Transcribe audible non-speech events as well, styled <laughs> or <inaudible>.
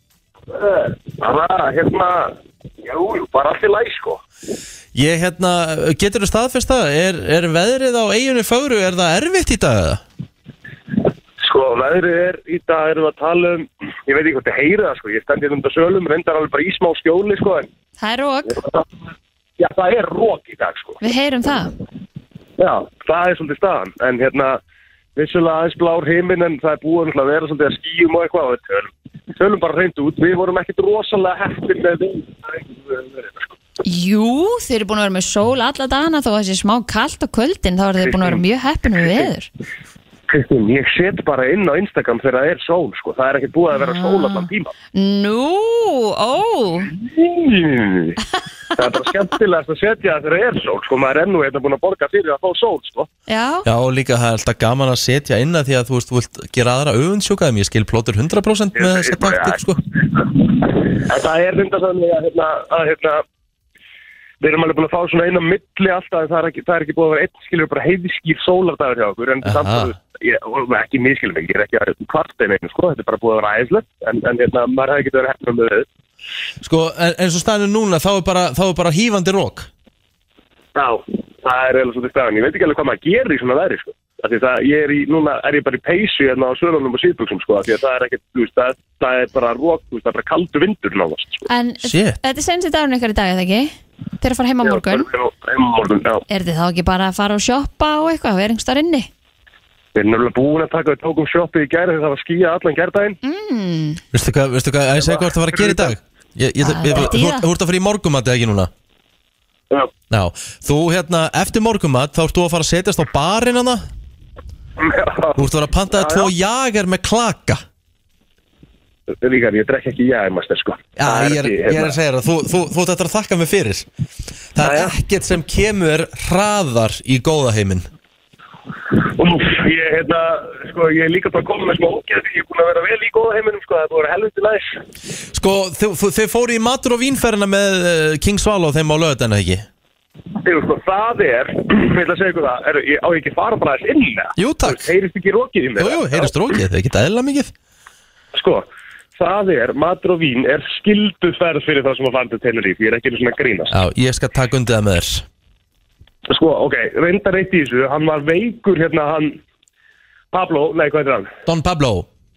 Eh, Bara, hérna, jú, jú, bara allt í læg, sko. Ég hérna, getur þú staðfest það? Er, er veðrið á eiginni fögru, er það erfitt í dag? eða? Sko, veðrið er, í dag erum við að tala um, ég veit ekki hvort þið heyrið það, sko, ég stendi um þetta sölum, reyndar alveg bara í smá skjóli, sko, en... Það er rók. Já, það er rók í dag, sko. Við heyrum það Já, það er svolítið staðan, en hérna, vissulega aðeins blár heiminn, en það er búið náttúrulega að vera svolítið að skýjum og eitthvað, og við tölum, tölum bara reynd út, við vorum ekkit rosalega heftir með því. sko. Jú, þeir eru búin að vera með sól alla dagana þó að það sé smá kalt á kvöldin þá eru þeir búin að vera mjög heppinu við veður Kristín, ég set bara inn á Instagram þegar það er sól, sko. Það er ekki búið að vera sól allan tíma. Nú, ó Það er bara skemmtilegast að setja þegar það er sól, sko. Maður er nú hérna búin að borga fyrir að fá sól, sko. Já, Já, og líka það er alltaf gaman að setja inn að því að þú veist, þú vilt gera aðra öfundsjúkaðum, ég skil plótur 100% með þessa taktik, sko. En það er reynda þannig að, hérna, að, hérna, við erum alveg búin að fá svona eina milli alltaf, en það er ekki, það er ekki búið að vera einn, skilur, bara heiðiskýr sólardagur hjá okkur, en Aha. samt að, ég, og ekki miskilum, ég er ekki að kvarta einu, sko. Þetta er bara búið að vera æðislegt, en, en hérna, maður hefði getið verið hefnum með þau. Sko, en, eins og staðinu núna, þá er bara, þá er bara hýfandi rók. Já, það er eiginlega svolítið staðan. Ég veit ekki alveg hvað maður gerir í svona veðri, sko. Af því það, ég er í, núna er ég bara í peysu hérna á sölunum og síðbuksum, sko. Af því að það er ekkert, þú veist, það, það er bara rók, þú veist, það er bara kaldu vindur náðast, sko. en Shit. þetta er senst í dagurinn ykkar í dag, eða ekki? Þeir að fara heim á morgun Já, bara- já, heim á morgun, já. Er þið þá ekki bara að fara og shoppa og eitthvað, við erum einhverstaðar inni? Við erum nefnilega búin að taka við tókum sjoppi í gæri þegar það var skýja allan gærdaginn. Mm. Veistu hvað, veistu hvað, að ég segi hvað það var að gera í dag? Ég, ég, Það ég, er þú, dýra. þú ert að fara í morgumat eða ekki núna? Já. <laughs> Já, þú hérna, eftir morgumat, þá ert þú að fara að setjast á barinn hana? Þú ert að fara að pantaði tvo jager með klaka. Ríkar, ég drekk ekki jæði, master, sko. Já, Það ég er, ekki, ég er hérna, að segja það, þú, þú, þú ert eftir að þakka mig fyrir Það er ekkert sem kemur hraðar í góða heiminn Úf, ég, hérna, sko, ég er líka bara komin með smá ógeð, ég er búin að vera vel í góða heiminum, sko, það voru helviti læs. Sko, þau, þau, þau fóru í matur og vínferðina með uh, King Svaló þeim á löðdana ekki Jú, sko, það er, <clears throat> ég ætla að segja ykkur það, er, ég, á ég ekki fara bara aðeins inn, eða? Jú, takk. Heyrist ekki rókið í mér? Jú, jú, heyrist rókið, þau geta eðla mikið Sko, það er, matur og vín er skilduferð fyrir það sem að vandu Tenerife, ég er ekki einu svona að grínast. Já, ég skal taka undið það með þér Sko, ok, reyndar eitt í þessu, hann var veikur hérna, hann, Pablo, nei, hvað heitir hann? Don Pablo